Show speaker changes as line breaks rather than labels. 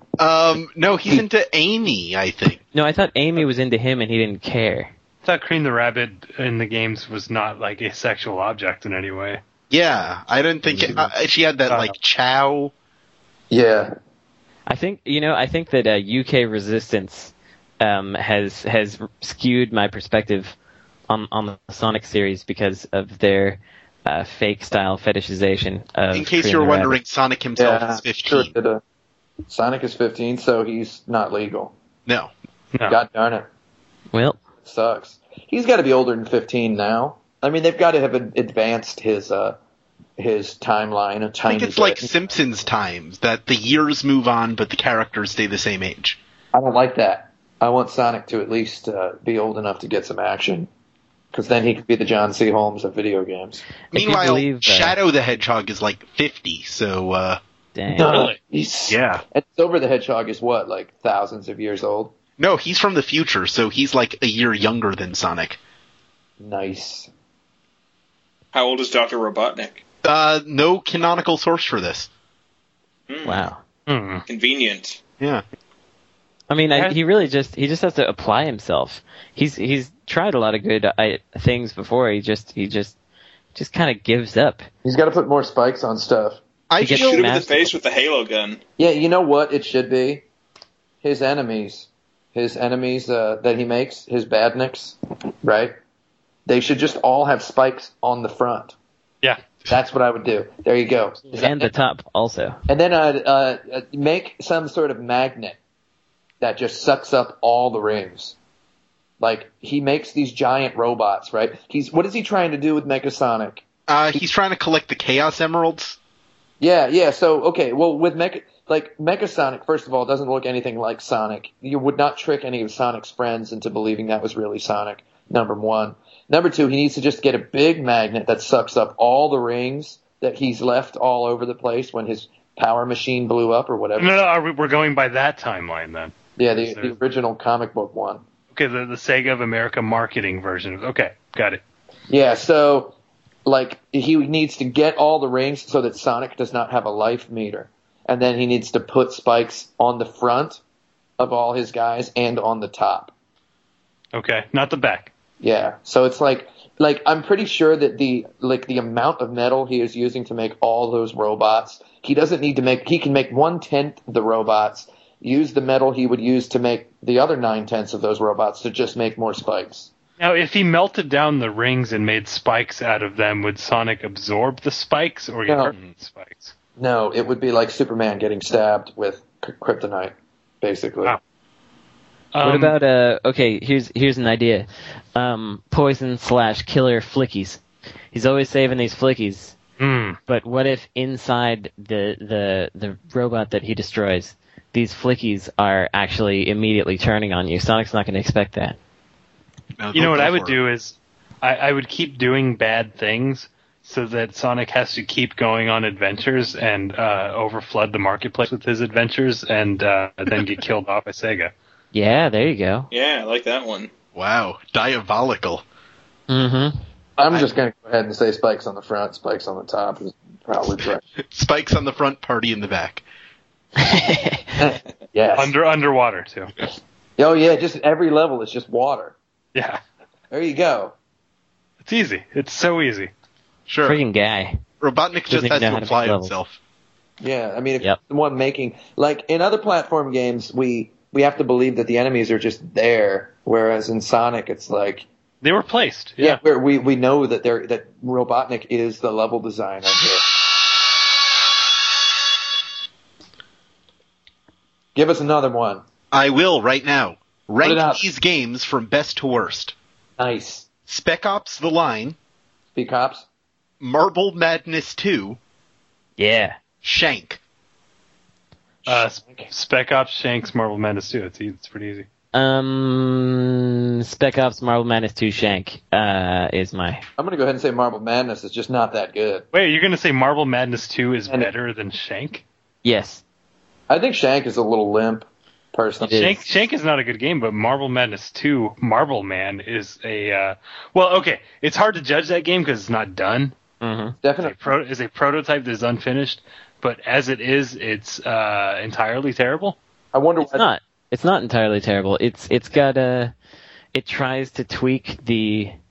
Um, no, he's into Amy, I think.
No, I thought Amy was into him and he didn't care.
I thought Cream the Rabbit in the games was not like a sexual object in any way.
Yeah, I didn't think
Mm-hmm.
uh, she had that like
Uh-huh.
Chow.
Yeah,
I think you know. I think that uh, UK resistance um, has has skewed my perspective on on the Sonic series because of their uh, fake style fetishization. Of
In case
Korean
you're
rabbit.
wondering, Sonic himself
yeah.
is 15.
sure, uh, Sonic is 15, so he's not legal.
No,
No.
God darn it,
well,
it sucks. He's got to be older than 15 now. I mean, they've got to have ad- advanced his uh, his timeline a
I
tiny
think it's
bit.
like Simpsons times that the years move on, but the characters stay the same age.
I don't like that. I want Sonic to at least uh, be old enough to get some action, because then he could be the John C. Holmes of video games.
I do
Meanwhile,
believe, uh,
Shadow the Hedgehog is like 50, so uh,
dang.
Really?
He's,
yeah.
And Silver the Hedgehog is what, like thousands of years old.
No, he's from the future, so he's like a year younger than Sonic.
Nice.
How old is Doctor Robotnik?
Uh, no canonical source for this.
Wow.
Hmm.
Convenient.
Yeah.
I mean, I,
Has-
he really just he just has to apply himself. He's he's tried a lot of good I, things before. He just he just just kind of gives up.
He's got to put more spikes on stuff.
I
He gets
feel
Shoot him in the
Master.
face with the Halo gun.
Yeah, you know what? It should be his enemies, his enemies uh, that he makes, his badniks, right? They should just all have spikes on the front.
Yeah.
That's what I would do. There you go.
And the top also.
And then I'd uh, uh, make some sort of magnet that just sucks up all the rings. Like he makes these giant robots, right? He's what is he trying to do with Megasonic?
Uh, he's trying to collect the Chaos Emeralds.
Yeah, yeah. So okay, well with Mecha, like Megasonic, first of all, doesn't look anything like Sonic. You would not trick any of Sonic's friends into believing that was really Sonic. Number one. Number two, he needs to just get a big magnet that sucks up all the rings that he's left all over the place when his power machine blew up or whatever.
No, no, are we, we're going by that timeline then.
Yeah, the,
So-
the original comic book one.
Okay, the, the Sega of America marketing version. Okay, got it.
Yeah, so like he needs to get all the rings so that Sonic does not have a life meter, and then he needs to put spikes on the front of all his guys and on the top.
Okay, not the back.
Yeah. So it's like like I'm pretty sure that the like the amount of metal he is using to make all those robots, he doesn't need to make he can make one tenth the robots, use the metal he would use to make the other nine tenths of those robots to just make more spikes.
Now, if he melted down the rings and made spikes out of them, would Sonic absorb the spikes or
No.
get spikes?
No, it would be like Superman getting stabbed with k- kryptonite, basically.
Wow.
what
Um,
about uh? Okay, here's here's an idea. Um, poison slash killer flickies. He's always saving these flickies.
hmm,
But what if inside the the the robot that he destroys, these flickies are actually immediately turning on you? Sonic's not going to expect that.
No,
you
go-
know what
Oh, go
I would
for it.
do is I, I would keep doing bad things so that Sonic has to keep going on adventures and uh, overflood the marketplace with his adventures and uh, then get killed off by Sega.
Yeah, there you go.
Yeah, I like that one.
Wow, diabolical.
Mm-hmm.
I'm just going to go ahead and say spikes on the front, spikes on the top is probably correct.
Spikes on the front, party in the back.
yes.
Under underwater too.
oh yeah, just every level is just water.
Yeah,
There you go.
it's easy. It's so easy.
Sure.
Friggin' guy.
Robotnik just
Doesn't
has
even know
to
how to
apply
make levels.
himself.
Yeah, I mean, if
Yep.
the one making like in other platform games, we we have to believe that the enemies are just there, whereas in Sonic, it's like
They were placed.
yeah,
Yeah.
where we we know that they're that Robotnik is the level designer here. Give us another one.
I will right now.
it up.
Rank these games from best to worst.
Nice.
Spec Ops The Line,
Speak cops.
Marble Madness 2,
Yeah.
Shank.
Uh, Sp- Spec Ops, Shanks, Marvel Madness too. It's e- it's pretty easy.
Um, Spec Ops Marvel Madness 2 Shank uh, is my.
I'm gonna go ahead and say Marble Madness is just not that good.
Wait, you're gonna say Marvel Madness two is
And-
better than Shank?
Yes.
I think Shank is a little limp, personally.
It is.
Shank Shank is not a good game, but Marvel Madness two Marble Man is a uh, well. Okay, it's hard to judge that game because it's not done.
hmm
It's a,
Definitely.
pro- it's a prototype that is unfinished, but as it is, it's uh, entirely terrible.
I wonder
It's not. It's not entirely terrible. It's it's got a. It tries to tweak the